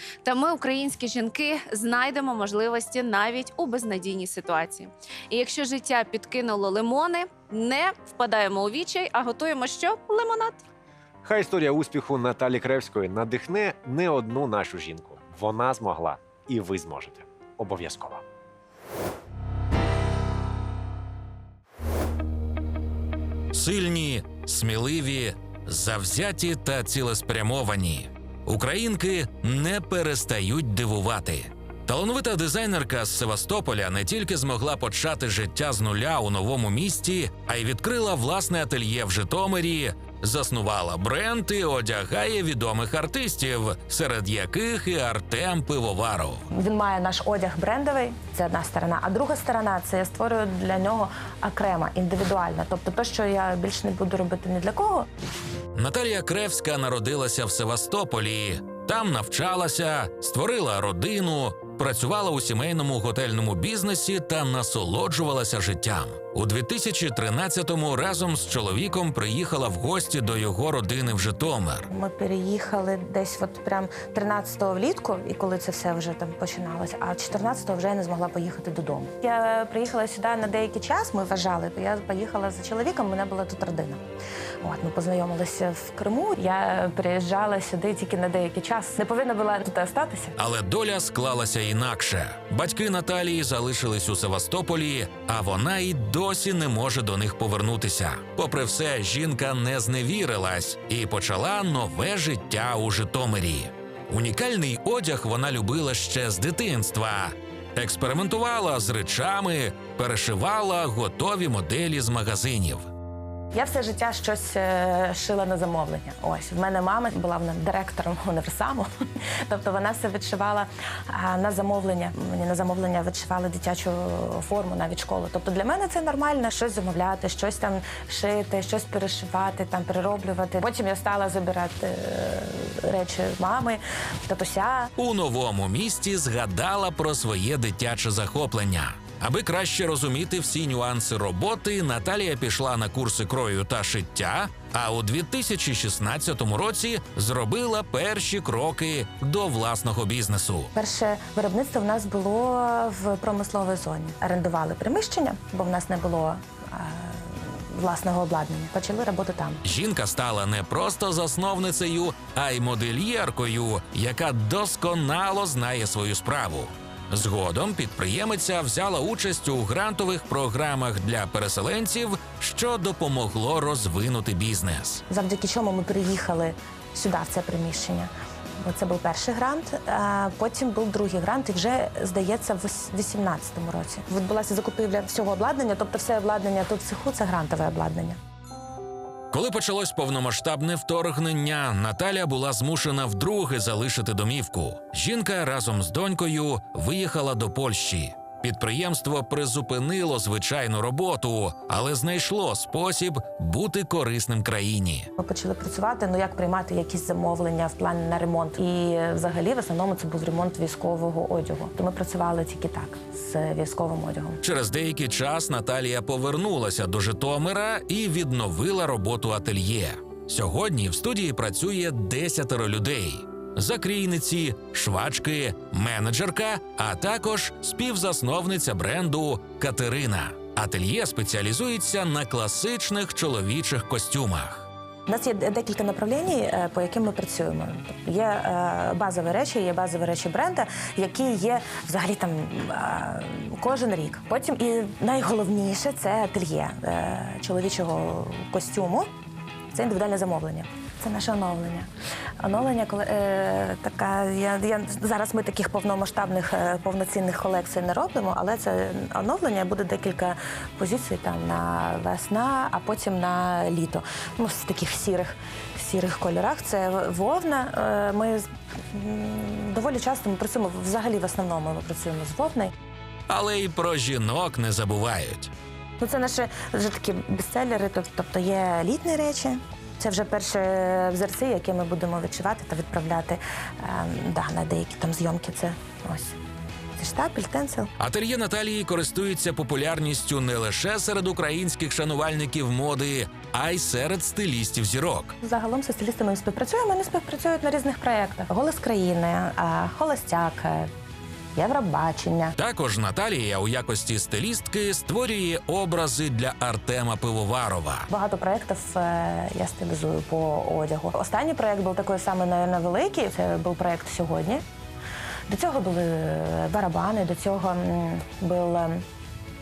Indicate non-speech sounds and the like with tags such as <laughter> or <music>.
Та ми, українські жінки, знайдемо можливості навіть у безнадійній ситуації. І якщо життя підкинуло лимони, не впадаємо у відчай, а готуємо що? Лимонад. Хай історія успіху Наталі Кревської надихне не одну нашу жінку. Вона змогла, і ви зможете. Обов'язково. Сильні, сміливі, завзяті та цілеспрямовані. Українки не перестають дивувати. Талановита дизайнерка з Севастополя не тільки змогла почати життя з нуля у новому місті, а й відкрила власне ательє в Житомирі, заснувала бренд і одягає відомих артистів, серед яких і Артем Пивоваров. Він має наш одяг брендовий, це одна сторона. А друга сторона це я створюю для нього окремо, індивідуально. Тобто, те, що я більше не буду робити ні для кого, Наталія Кревська народилася в Севастополі. Там навчалася, створила родину, працювала у сімейному готельному бізнесі та насолоджувалася життям. У 2013-му разом з чоловіком приїхала в гості до його родини в Житомир. Ми переїхали десь, от прям 13-го влітку, і коли це все вже там починалося, а 14-го вже я не змогла поїхати додому. Я приїхала сюди на деякий час. Ми вважали. Я поїхала за чоловіком. У мене була тут родина. От ми познайомилися в Криму. Я приїжджала сюди тільки на деякий час. Не повинна була тут остатися. Але доля склалася інакше. Батьки Наталії залишились у Севастополі, а вона й досі не може до них повернутися. Попри все, жінка не зневірилась і почала нове життя у Житомирі. Унікальний одяг вона любила ще з дитинства. Експериментувала з речами, перешивала готові моделі з магазинів. Я все життя щось е, шила на замовлення. Ось в мене мама була вона директором універсаму, <laughs> тобто вона все відшивала на замовлення. Мені на замовлення відшивали дитячу форму навіть школу. Тобто для мене це нормально щось замовляти, щось там шити, щось перешивати, там перероблювати. Потім я стала забирати е, речі мами, татуся. У новому місті згадала про своє дитяче захоплення. Аби краще розуміти всі нюанси роботи, Наталія пішла на курси крою та шиття, а у 2016 році зробила перші кроки до власного бізнесу. Перше виробництво в нас було в промисловій зоні. Орендували приміщення, бо в нас не було е, власного обладнання. Почали роботу там. Жінка стала не просто засновницею, а й модельєркою, яка досконало знає свою справу. Згодом підприємиця взяла участь у грантових програмах для переселенців, що допомогло розвинути бізнес. Завдяки чому ми приїхали сюди, в це приміщення. Це був перший грант, а потім був другий грант, і вже здається, в 2018 році відбулася закупівля всього обладнання, тобто все обладнання тут в цеху це грантове обладнання. Коли почалось повномасштабне вторгнення, Наталя була змушена вдруге залишити домівку. Жінка разом з донькою виїхала до Польщі. Підприємство призупинило звичайну роботу, але знайшло спосіб бути корисним країні. Ми почали працювати, ну як приймати якісь замовлення в плані на ремонт. І взагалі в основному це був ремонт військового одягу. То ми працювали тільки так з військовим одягом. Через деякий час Наталія повернулася до Житомира і відновила роботу ательє. Сьогодні в студії працює десятеро людей: закрійниці, швачки, менеджерка, а також співзасновниця бренду Катерина. Ательє спеціалізується на класичних чоловічих костюмах. У нас є декілька направлень, по яким ми працюємо. Є е, базові речі, є базові речі бренда, які є взагалі там е, кожен рік. Потім і найголовніше це ательє е, чоловічого костюму. Це індивідуальне замовлення. Це наше оновлення. Оновлення, коли е, така я, я зараз ми таких повномасштабних е, повноцінних колекцій не робимо, але це оновлення буде декілька позицій там на весна, а потім на літо. Ну, з таких сірих сірих кольорах. Це вовна. Е, Ми доволі часто ми працюємо взагалі в основному. Ми працюємо з вовною. Але й про жінок не забувають. Ну, це наші вже такі бестселери, тобто є літні речі. Це вже перші взірці, які ми будемо відшивати та відправляти ем, да, на деякі там зйомки. Це ось. Це штапель, тенцел. Ательє Наталії користується популярністю не лише серед українських шанувальників моди, а й серед стилістів зірок. Загалом зі стилістами ми співпрацюємо. Вони співпрацюють на різних проєктах: Голос країни, а, холостяк, е, Євробачення. Також Наталія у якості стилістки створює образи для Артема Пивоварова. Багато проєктів е, я стилізую по одягу. Останній проєкт був такий самий, мабуть, великий. Це був проєкт сьогодні. До цього були е, барабани, до цього був е,